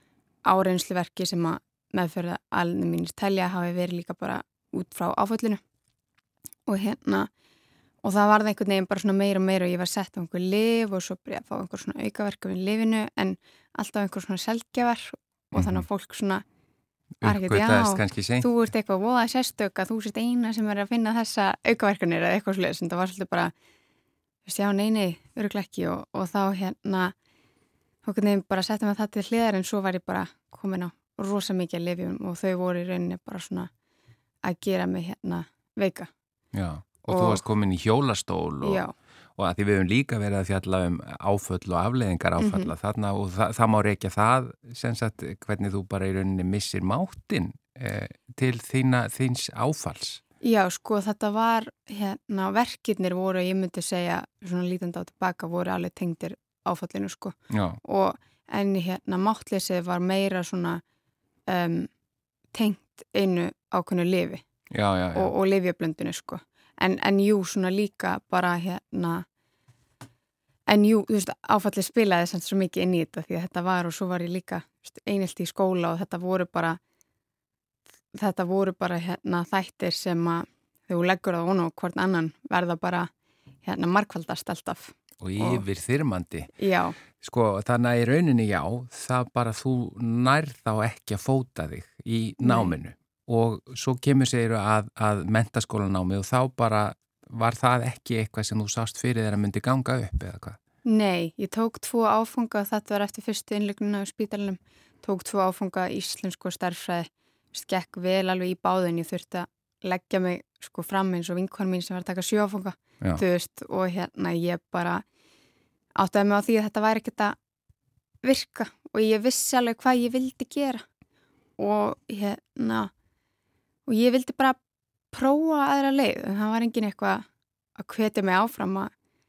áreinsluverki sem að meðferða alveg mínir telja hafi verið líka bara út frá áföllinu. Og hérna og það varði einhvern veginn bara svona meira og meira og ég var sett á einhver liv og svo byrjaði að fá einhver svona aukaverka við lifinu en alltaf einhver svona selgjafar og þannig að fólk svona já, þú ert eitthvað voða sérstök að þú sért eina sem er að finna þessa aukaverkanir eða eitthvað sluðis en það var svolítið bara já, nei, nei, öruglega ekki og, og þá hérna okkur nefnum bara settum við það til hliðar en svo var ég bara komin á rosa mikið að lifjum og þau voru í rauninni bara svona að gera mig hérna veika Já, og, þú og- varst komin í hjólastól og, og að því við höfum líka verið að fjalla um áföll og afleðingar áfalla Mhm. þarna og það, það má reykja það sem sagt hvernig þú bara í rauninni missir máttinn eh, til þína, þíns áfalls. Já, sko þetta var hérna, verkirnir voru, ég myndi segja svona lítandi á tilbaka, voru alveg tengdir áfallinu, sko. Já, og en hérna máttleysið var meira svona um, tengt einu ákveðnu lifi já, já, já. og, og lifjablöndinu sko. En, en jú svona líka bara hérna en jú, þú veist, áfallið spilaði samt svo mikið inn í þetta því að þetta var og svo var ég líka einelt í skóla og þetta voru bara þetta voru bara hérna þættir sem að þegar þú leggur það vonu og hvort annan verða bara hérna markvaldast alltaf. og yfir þyrmandi. Já, Sko, þannig að í rauninni já, það bara þú nærð þá ekki að fóta þig í náminu og svo kemur sér að, að mentaskólanámi og þá bara var það ekki eitthvað sem þú sást fyrir þeirra myndi ganga upp eða hvað? nei, ég tók tvo áfunga þetta var eftir fyrstu innlegnuna á spítalunum, tók tvo áfunga íslensku og starffræði, skekk vel alveg í báðin, ég þurfti að leggja mig sko fram eins og vinkon mín sem var að taka þú veist, og hérna ég bara áttaði mig á því að þetta væri ekkert að virka og ég vissi alveg hvað ég vildi gera. Og hérna og ég vildi bara prófa aðra leið. En það var engin eitthvað að hvetja mig áfram að